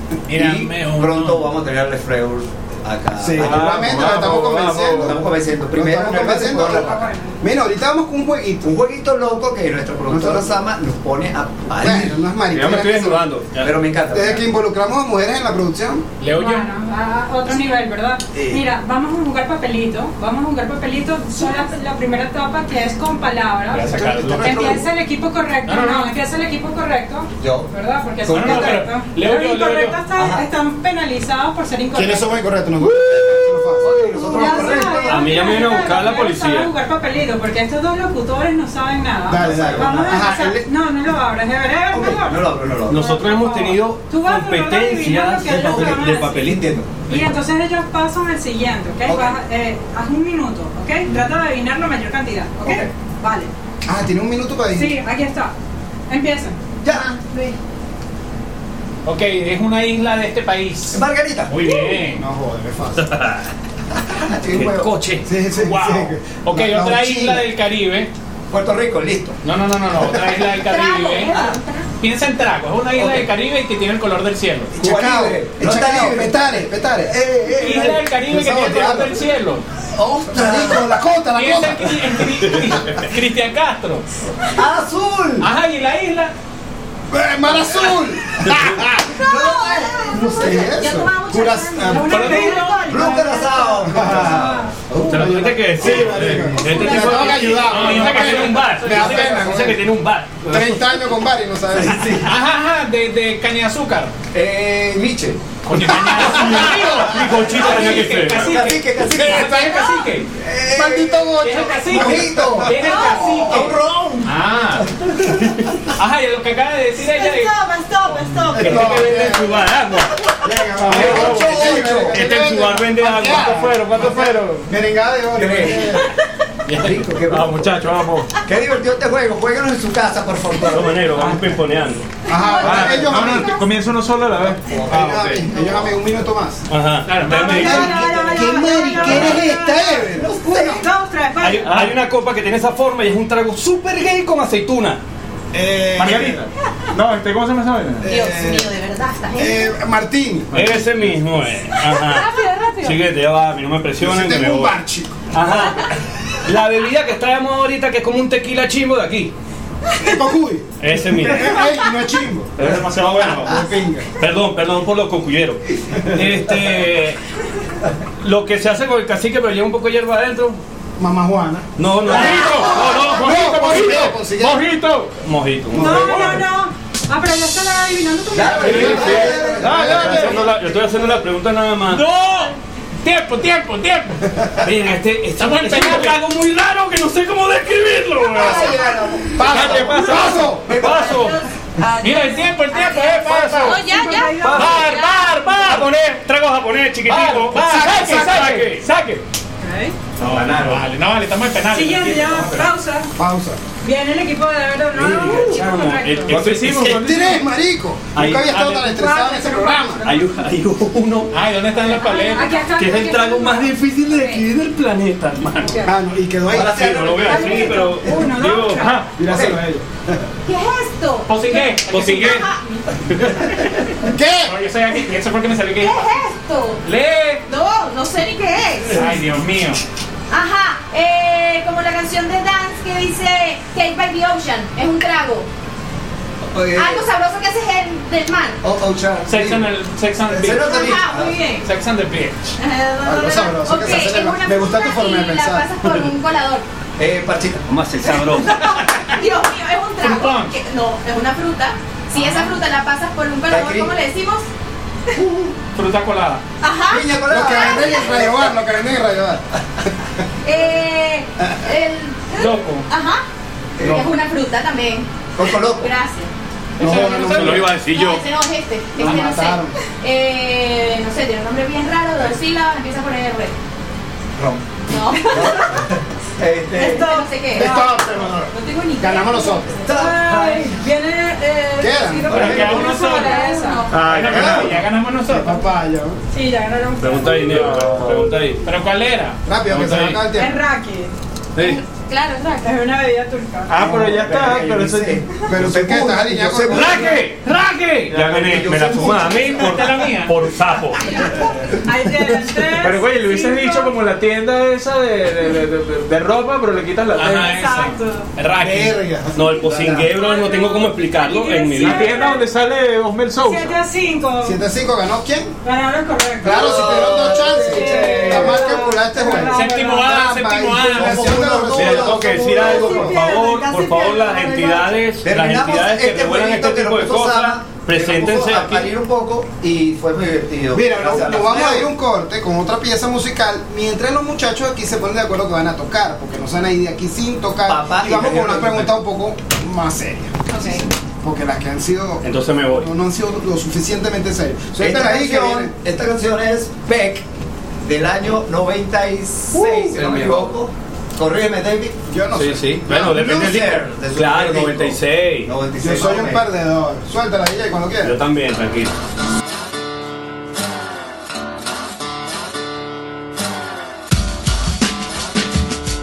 y pronto vamos a tener Lefreur acá. Sí, realmente la estamos convenciendo. Estamos convenciendo. Lo Primero estamos convenciendo. Mira, ahorita vamos con un jueguito. Un jueguito loco que nuestra productora Sama nos pone a parir. Bueno, no es Ya me estoy desnudando. Pero me encanta. Desde que involucramos a mujeres en la producción, Leo yo. Bueno, a otro nivel, ¿verdad? Mira, vamos a jugar papelito. Vamos a jugar papelito. Solo la, primera etapa que es con palabras. Empieza el equipo correcto. No, No, no, no. empieza el equipo correcto. Yo. ¿Verdad? Porque es No, no, no, incorrecto. pero leo Los incorrectos están, penalizados por ser ¿quiénes incorrectos. somos incorrectos? Nos- A mí ya me viene a buscar la policía. Vamos a jugar papelito porque estos dos locutores no saben nada. Dale, dale. Vamos a Ajá, empezar. el- No, no lo abras. De verdad, no lo abro, no lo abro. Nosotros hemos tenido Tú vas a competencias que de, ellos papel- van a de decir. papelito. Y entonces ellos pasan al siguiente, ¿ok? Ok. Vas, eh, haz un minuto, ¿ok? Trata de adivinar la mayor cantidad, ¿ok? Ok. Vale. Ah, tiene un minuto para decir. Sí, aquí está. Empieza. Ya. Ok, es una isla de este país. Margarita. Muy bien. No joder, es fácil. El coche. Sí, sí, Wow. sí. Ok, No, otra no, isla del Caribe. Puerto Rico, listo. No, no, no, no, no, otra isla del Caribe. Piensa en Trago, es una isla del Caribe y que tiene el color del cielo. Chacao, No Chacao, Petare, Petare. Eh, eh, Isla del Caribe que tiene el color del cielo. ¡Ostras! Marico, la cota, la cota. Cristian Castro. ¡Azul! Ajá, y la isla. ¡Eh, ¡Mar azul! No, sé eso. ah, Una bebida Blue Curazao. Te lo tuviste que decir. Este Me tipo tengo que ayudar, No, que tiene un bar. Me da Dice que- pena, Dice güey. que tiene un bar. 30 años con Bari, no sabes. Ajá, ajá, de, de caña de azúcar. Eh, Miche. Coño. Mi conchita tenía que ser. Cacique, Cacique, cacique. ¿Qué es el cacique? Maldito ¿Qué es gocho. el cacique? Mojito. ¿Qué es el cacique? Un ron. Ah. Ajá, y lo que acaba de decir ella es. Stop, stop, stop. Este que vende en su bar agua. Este en su bar vende agua. ¿Cuántos fueron? ¿Cuántos fueron? Merengada de oro. Tres. Rico, qué, Vamos, muchachos, vamos. qué divertido este juego. Jueguenos en su casa, por favor. manero, vamos pimponeando. Ajá, ellos No, a no, comienza uno solo a la vez. Ellos a mí, ellos a mí, un minuto más. Ajá. Claro, me ya, ¿Qué mariquera es esta, Ever? No puedo. Dos, tres, va. Hay, hay una copa que tiene esa forma y es un trago super gay con aceituna. Eh, Margarita. No, este, ¿cómo se esa vaina? Dios mío, de verdad, esta gente. eh, Martín. Ese mismo es. Ajá. Rápido, rápido. Síguete, ya va, a mí no me presionen. que me Tengo un voy. bar, chico. Ajá. La bebida que está de moda ahorita, que es como un tequila chimbo de aquí. Cocuy. Ese mismo. Ey, no es chimbo. Es demasiado bueno. Pinga. Perdón, perdón por los cocuyeros. Este. Lo que se hace con el cacique, pero lleva un poco de hierba adentro. Mamá Juana. No, no. No, no, Mojito, mojito. ¡Mojito! Mojito. No, no, no. Ah, pero ya están adivinando tu. Ah, Yo estoy haciendo la pregunta nada más. ¡No! Tiempo, tiempo, tiempo. Miren, este, este Estamos penal. trago muy raro que no sé cómo describirlo. weón. Paso, paso. Paso. Mira el tiempo, el tiempo, eh, paso. No, ya, ya. Bar, bar, bar. Japonés, trago japonés chiquitito. Bar, bar, Saque, saque, saque. No, vale, no vale, no vale, estamos en penal. Siguiente, ya, pausa. Pausa. Viene el equipo de Vero, no, correcto. ¿Cuánto hicimos? Tres, marico. Ahí. Nunca había estado tan estresado en ese programa. Hay, un- hay uno Ay, ¿dónde están las paletas? Aquí está. que es el trago más difícil de describir del planeta, hermano. Ah, no, y quedó ahí. Ahora sí, no lo voy a decir, pero. Uno, dos, digo, tres. ajá. Míraselo a ellos. ¿Qué es esto? Posigue. Posigue. ¿Qué? No, yo soy aquí, y eso fue que me salió ¿Qué que. es esto? Lee. No, no sé ni qué es. Ay, Dios mío. Ajá, eh, como la canción de Dance que dice Cake by the Ocean, es un trago. Algo sabroso que haces el, del mar. oh, oh, chao. Sex and the, sex and the beach. Ajá, muy bien. Sex and the beach. Algo sabroso que Ok, se hace mar. Me gusta tu fruta forma de pensar. la pasas por un colador. Eh, Parchita. A hacer sabroso. Dios mío, es un trago. Que- no, es una fruta. Si esa fruta la pasas por un colador. ¿cómo le decimos? Fruta colada. Ajá. Piña Lo que venden en Radio Bar, lo que venden en Radio Bar. Eh, el, Loco. ajá. No. Es una fruta también. Loco. Gracias. No, no no. Se lo iba a decir no, yo. ese no es este. Este no sé. Eh, no sé, tiene un nombre bien raro, dos sílabas, empieza por R. Ron. No, Este, esto no sé qué. Stop, No, Salvador. no tengo ni idea. Ganamos nosotros. Ay, viene. Eh, Quedan. Pero pero queda que uno uno solo. sobre esa. Ay, Bueno, pero ya ganamos nosotros. Sí, ya ganaron. Pregunta ahí, Neo. Pregunta ahí. ¿Pero cuál era? Rápido, que se me acaba el Es tiempo. raki. Sí. Claro, claro. Es una bebida turca. Ah, pero ya está, pero yo eso sé. Pero sé mucho, estás alineado con-. ¡Raque! ¡Raque! Ya me sé la suma a mí por, Esta es la mía. por sapo. Ahí tienen tres. Pero güey, le hubieses dicho como la tienda esa de, de, de, de- de ropa, pero le quitas la Ajá, tienda. Exacto. Verga. No, el pocingue, bro, no tengo cómo explicarlo en mi La vida. tienda donde sale Osmel 7 Sousa. a 5. 7-5 ganó quién? Ganaron correcto. Claro, si te dieron dos chances. Mal calculado este juego. Séptimo A, séptimo A. Tengo que decir algo, por favor, por favor, las entidades, las entidades que este jueguito este que tipo de cosas, preséntense a aquí. un poco y fue muy divertido. Mira, nos, vamos a ir un corte con otra pieza musical mientras los muchachos aquí se ponen de acuerdo que van a tocar, porque no se van a ir de aquí sin tocar. Papá y y vamos con una pregunta un poco más seria, porque las que han sido Entonces me voy. no, no han sido lo suficientemente serias. Canción, esta canción es Beck del año 96, Uh, si no me equivoco. Corrígeme, David. Yo no Sí, sé. sí. Bueno, depende del de su Claro, primer disco. 96. 96. Yo soy un perdedor. Suéltala, DJ, cuando Yo quieras. también, tranquilo.